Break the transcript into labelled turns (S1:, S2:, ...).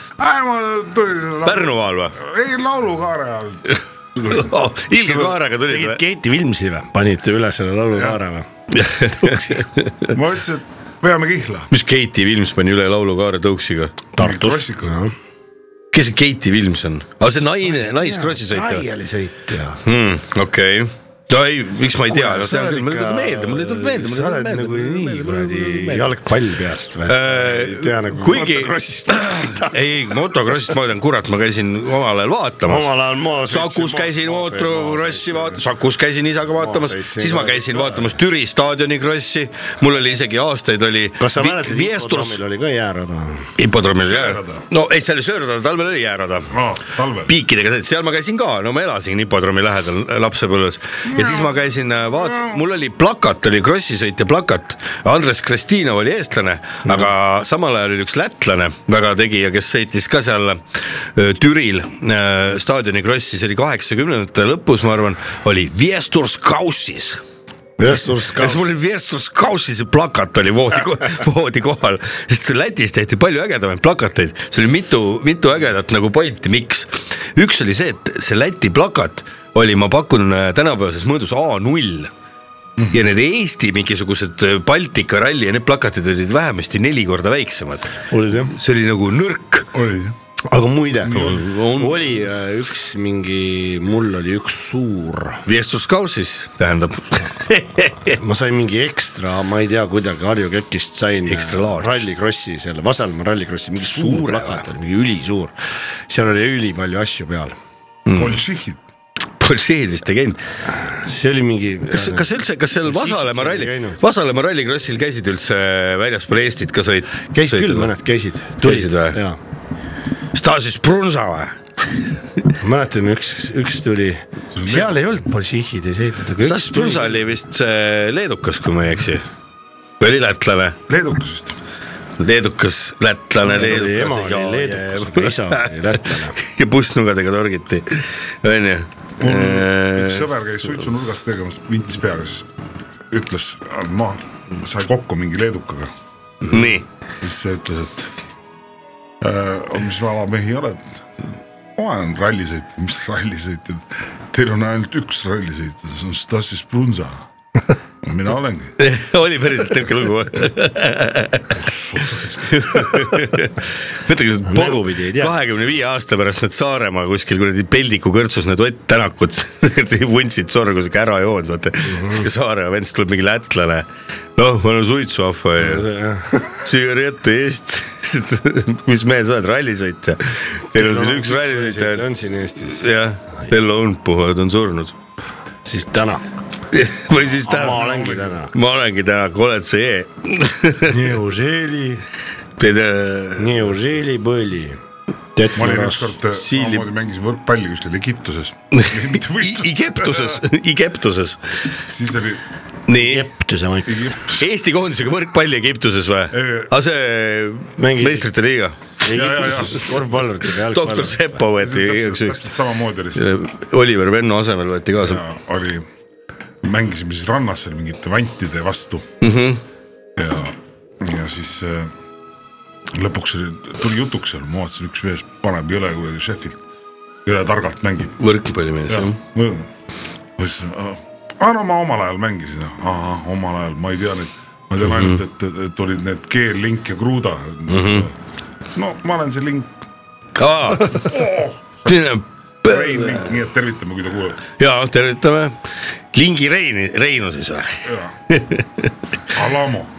S1: ma tulin .
S2: Pärnumaal või ? Oh,
S1: ei , laulukaare all .
S2: ilge kaarega tulid
S3: tegid
S2: või ?
S3: Keiti Vilmsi või , panite üle selle laulukaare või ?
S1: ma ütlesin , et veame kihla .
S2: mis Keiti Vilms pani üle laulukaare tõuksiga ?
S3: Tartus .
S2: kes see Keiti Vilms on ? aa , see naine , naisgrossisõitja või ?
S3: laialisõit ja .
S2: okei . no ei , miks ma ei tea , no see
S3: sa
S2: on küll ,
S3: oled
S2: mulle
S3: ikka-
S2: tuleb meelde , mulle tuleb meelde ,
S3: sa
S2: mulle
S3: oled
S2: tuleb
S3: nagu nii kuradi
S2: meelde .
S3: jalgpall peast või ? ei tea nagu .
S2: kuigi , ei , ei motokrossist ma tean , kurat , ma käisin omal ajal vaatamas .
S3: omal ajal ma .
S2: Sakus käisin mootorkrossi vaatamas , Sakus käisin isaga vaatamas ,
S3: sõitsin
S2: siis ma
S3: ka.
S2: käisin vaatamas Türi staadioni krossi , mul oli isegi aastaid oli .
S3: kas sa mäletad , Viestormil oli ka jäärada ?
S2: hipodroomil oli jäärada ,
S1: Söörada.
S2: no ei , see oli söörada , talvel oli jäärada .
S1: aa , talvel .
S2: piikidega sõit , seal ma käisin ka , no ma elasin hipodroomi lähedal äh, lapsepõlves ja siis ma käisin , vaat- , mul oli plakat , oli krossisõitja plakat . Andres Kristinov oli eestlane , aga samal ajal oli üks lätlane , väga tegija , kes sõitis ka seal äh, Türil äh, staadioni krossi , see oli kaheksakümnendate lõpus , ma arvan , oli Viesturskausis ja siis
S3: Viestorskaus
S2: mul oli Versus Kausi see plakat oli voodi , voodi kohal , sest see Lätis tehti palju ägedamaid plakateid , see oli mitu , mitu ägedat nagu pointi , miks . üks oli see , et see Läti plakat oli , ma pakun äh, tänapäevases mõõdus A null ja need Eesti mingisugused äh, Baltika ralli ja need plakatid olid vähemasti neli korda väiksemad .
S3: olid jah ?
S2: see oli nagu nõrk .
S1: oli .
S3: aga muide , oli äh, üks mingi , mul oli üks suur ,
S2: Versus Kausis tähendab
S3: ma sain mingi ekstra , ma ei tea , kuidagi Harju kekist sain äh,
S2: Extra large.
S3: rallikrossi selle , Vasalemma rallikrossi , mingi suur
S2: Suure
S3: plakat oli , mingi ülisuur . seal oli ülipalju asju peal , Mm.
S1: Bolšihhid .
S2: Bolšeid vist ei käinud .
S3: see oli mingi . äh,
S2: kas , kas üldse , kas seal Vasalemma
S3: seal ei
S2: ralli
S3: käinud. ,
S2: Vasalemma rallikrossil käisid üldse väljaspool Eestit ka sõit ?
S3: käis küll , mõned käisid , tulid
S2: Käisid või?
S3: ja
S2: Stasis Brunsa või ?
S3: mäletan , üks , üks tuli , seal ei olnud Bolšihhid ei sõitnud , aga üks
S2: Stasis Brunsa
S3: tuli ,
S2: oli vist see leedukas , kui ma ei eksi . või oli lätlane ,
S1: leedukas vist .
S2: leedukas , lätlane , leedukas .
S3: ema oli leedukas , aga isa oli lätlane .
S2: ja pussnugadega torgiti , onju .
S1: üks sõber käis suitsunurgas tegemas , vints peaga , siis ütles , ma sain kokku mingi leedukaga .
S2: Äh, nii ,
S1: siis see ütles , et äh, mis vana mehi oled ? ma olen rallisõitja , mis rallisõitja , teil on ainult üks rallisõitja , see on Stassis Brunza . mina olengi .
S2: oli päriselt niuke lugu . mõtlegi ,
S3: Tagurpidi ei tea.
S2: kahekümne viie aasta pärast need Saaremaa kuskil kuradi peldiku kõrtsus need Ott Tänakud vuntsid sorgu siuke ära joonud , vaata . Saaremaa vend , siis tuleb mingi lätlane . noh , ma olen suitsuahva onju , sigareti eest . mis mees sa oled , rallisõitja ? Teil on siin üks rallisõitja ainult
S3: on siin Eestis ,
S2: jah , Vello Õunpuu , ta on surnud .
S3: siis täna .
S2: või siis täna .
S3: ma olengi täna .
S2: ma olengi täna , oled sa jee .
S3: Neuželi ,
S2: pead ,
S3: neuželi põli .
S1: ma olin ükskord äh,
S2: Siili-
S1: samamoodi mängisin võrkpalli kuskil Egiptuses . mitte
S2: Egiptuses , Egiptuses ,
S1: siis oli
S2: nii .
S3: Egiptuse maik .
S1: Egiptus .
S2: Eesti koondisega võrkpalli Egiptuses või
S1: Ei. ?
S2: aga see
S3: Mängi-
S2: meistrite liiga ,
S3: Egiptuses korvpallurite peal .
S2: doktor Sepo võeti igaks juhuks ,
S1: täpselt samamoodi oli siis ,
S2: Oliver Venno asemel võeti kaasa .
S1: oli , mängisime siis rannas seal mingite vantide vastu mm . -hmm. ja , ja siis äh, lõpuks oli, tuli jutuks seal , ma vaatasin , üks mees paneb jõle kuradi šefilt , jõle targalt mängib .
S2: võrkpallimees jah .
S1: ma ütlesin , aa no ma omal ajal mängisin , ahah , omal ajal , ma ei tea neid , ma tean ainult , et , et, et olid need G-Link ja Kruda mm . -hmm. no ma olen see Link ,
S2: aa , selline
S1: Oh! Rein
S2: pöörd .
S1: Link , nii et tervitame , kui ta kuuleb .
S2: jaa , tervitame Lingi Reini , Reinu siis või ?
S1: Alamo